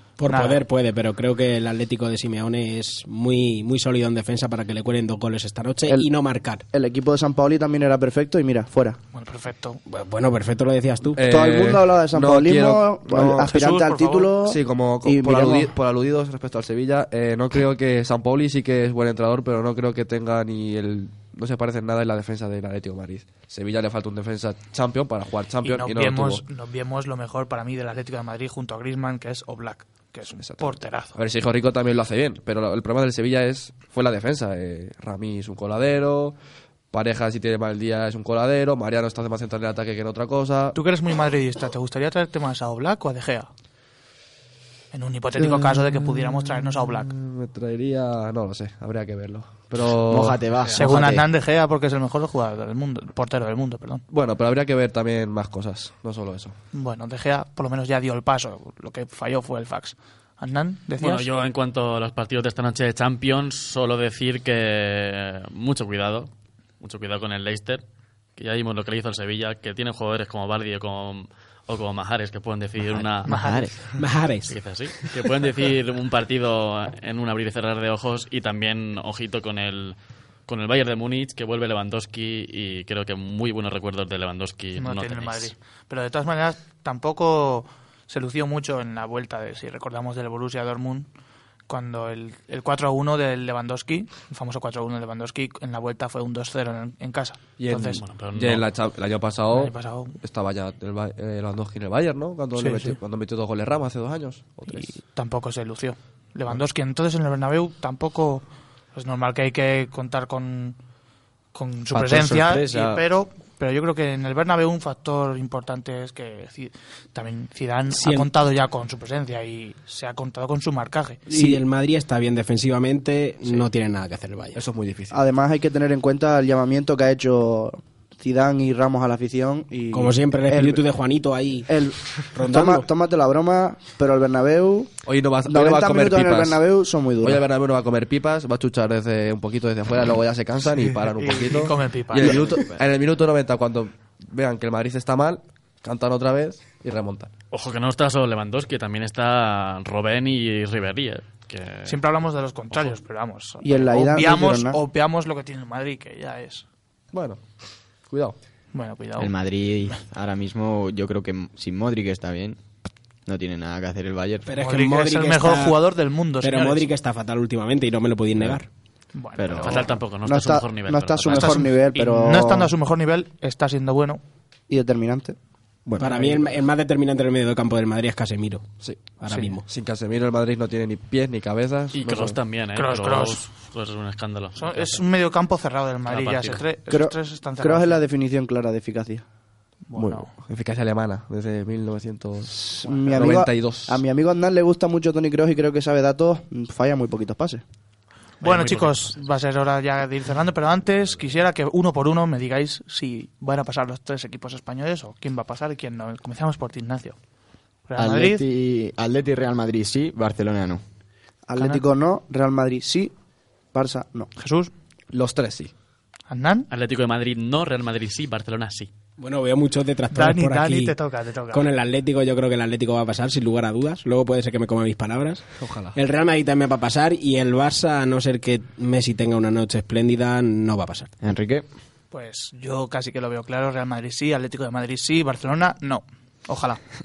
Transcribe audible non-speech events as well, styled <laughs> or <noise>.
Por Nada. poder puede, pero creo que el Atlético de Simeone es muy, muy sólido en defensa para que le cuelen dos goles esta noche El- y no marcar. El equipo de San Paoli también era perfecto y mira, fuera. Bueno, perfecto. Bueno, perfecto lo decías tú. Eh, Todo el mundo hablaba de San no quiero- no, aspirante Jesús, al título. Sí, como, como y por, miremos- aludi- por aludidos respecto al Sevilla, eh, no creo que San Pauli sí que es buen entrenador, pero no creo que tenga ni el... No se parece en nada en la defensa del Atlético de Madrid. Sevilla le falta un defensa champion para jugar Y champion nos, y, no lo vemos, tuvo. nos vemos lo mejor para mí del Atlético de Madrid junto a Griezmann, que es Oblak, que es un porterazo. A ver, si hijo rico también lo hace bien, pero el problema del Sevilla es fue la defensa. Eh, Rami es un coladero, Pareja si tiene mal día es un coladero, Mariano está más central en el ataque que en otra cosa. Tú que eres muy madridista, ¿te gustaría traerte más a Oblak o a De Gea? En un hipotético caso de que pudiéramos traernos a Oblak. Me traería... No lo sé, habría que verlo. Pero... Mójate, va. Según mójate. Hernán De Gea, porque es el mejor jugador del mundo, el portero del mundo, perdón. Bueno, pero habría que ver también más cosas, no solo eso. Bueno, De Gea por lo menos ya dio el paso. Lo que falló fue el fax. Hernán, decías. Bueno, yo en cuanto a los partidos de esta noche de Champions, solo decir que mucho cuidado, mucho cuidado con el Leicester, que ya vimos lo que le hizo al Sevilla, que tiene jugadores como Bardi o como, o como Majares que pueden decidir una... Majares. <laughs> Majares. dice así, que pueden decir un partido en un abrir y cerrar de ojos y también, ojito, con el con el Bayern de Múnich, que vuelve Lewandowski y creo que muy buenos recuerdos de Lewandowski no, no, tiene el. Madrid. Pero de todas maneras, tampoco se lució mucho en la vuelta, de si recordamos del Borussia Dortmund, cuando el, el 4-1 del Lewandowski, el famoso 4-1 de Lewandowski, en la vuelta fue un 2-0 en, en casa. Y, en- Entonces, Bueno, pero y en no- la cha- el año pasado, El año pasado. estaba ya el, Ba- eh, Lewandowski en el Bayern, ¿no? Cuando, Sí, le metió, sí. cuando metió dos goles Rama hace dos años o y tampoco se lució. Lewandowski, entonces en el Bernabéu tampoco es normal que hay que contar con, con su Factor presencia, y- pero pero yo creo que en el Bernabéu un factor importante es que también Zidane Sí, ha el- contado ya con su presencia y se ha contado con su marcaje. Si el Madrid está bien defensivamente, no tiene nada que hacer el Bayern. Eso es muy difícil. Además hay que tener en cuenta el llamamiento que ha hecho Zidane y Ramos a la afición y Como siempre, el el- espíritu de Juanito ahí. el Rondando. toma, tómate la broma, pero el Bernabéu Hoy no va, hoy no va 90 a comer minutos en el pipas. Bernabéu son muy Hoy el duros. Bernabéu no va a comer pipas, va a chuchar desde un poquito desde afuera, luego ya se cansan y paran un poquito. y <laughs> comen pipas. Y en el, minuto, en el minuto 90, cuando vean que el Madrid está mal, cantan otra vez y remontan. Ojo que no está solo Lewandowski, también está Robben y Ribéry. eh, Que... Siempre hablamos de los contrarios, pero vamos. Y en la ida no obviamos, nada. obviamos lo que tiene el Madrid, que ya es. Bueno, cuidado. Bueno, cuidado. El Madrid ahora mismo, yo creo que sin Modric está bien. No tiene nada que hacer el Bayern. Pero es Modric que es Modric el mejor está- jugador del mundo, Pero señores. Modric está fatal últimamente y no me lo podéis negar. Bueno, pero- Fatal tampoco, no, no está, a está, su mejor nivel. no está a su mejor su- nivel, pero No estando a su mejor nivel, está siendo bueno. y determinante. Bueno, Para mí el, el más determinante en el medio del campo del Madrid es Casemiro. sí. Ahora Sí. mismo. Sin Casemiro el Madrid no tiene ni pies ni cabezas. Y no Kroos sabe. también, ¿eh? Kroos, Kroos. Kroos es un escándalo. Son- es un medio campo cerrado del Madrid. Ya, esos, tres, esos tres están cerrados. es la definición clara de eficacia. Bueno, eficacia alemana, desde 1992. Mi amigo, a mi amigo Hernán le gusta mucho Tony Kroos y creo que sabe datos, falla muy poquitos pases. Bueno, chicos, va a ser hora ya de ir cerrando, pero antes quisiera que uno por uno me digáis si van a pasar los tres equipos españoles o quién va a pasar y quién no. Comenzamos por ti, Ignacio. Real Madrid, Atleti, Atleti, Real Madrid sí, Barcelona no. Atlético no, Real Madrid sí, Barça no. Jesús, Los tres sí. Hernán, Atlético de Madrid no, Real Madrid sí, Barcelona sí. Bueno, veo muchos detractores Dani, por Dani, aquí. te toca, te toca. Con el Atlético yo creo que el Atlético va a pasar sin lugar a dudas. Luego puede ser que me coma mis palabras. Ojalá. El Real Madrid también va a pasar y el Barça, a no ser que Messi tenga una noche espléndida, no va a pasar. Enrique. Pues yo casi que lo veo claro. Real Madrid sí, Atlético de Madrid sí, Barcelona no. Ojalá. <laughs>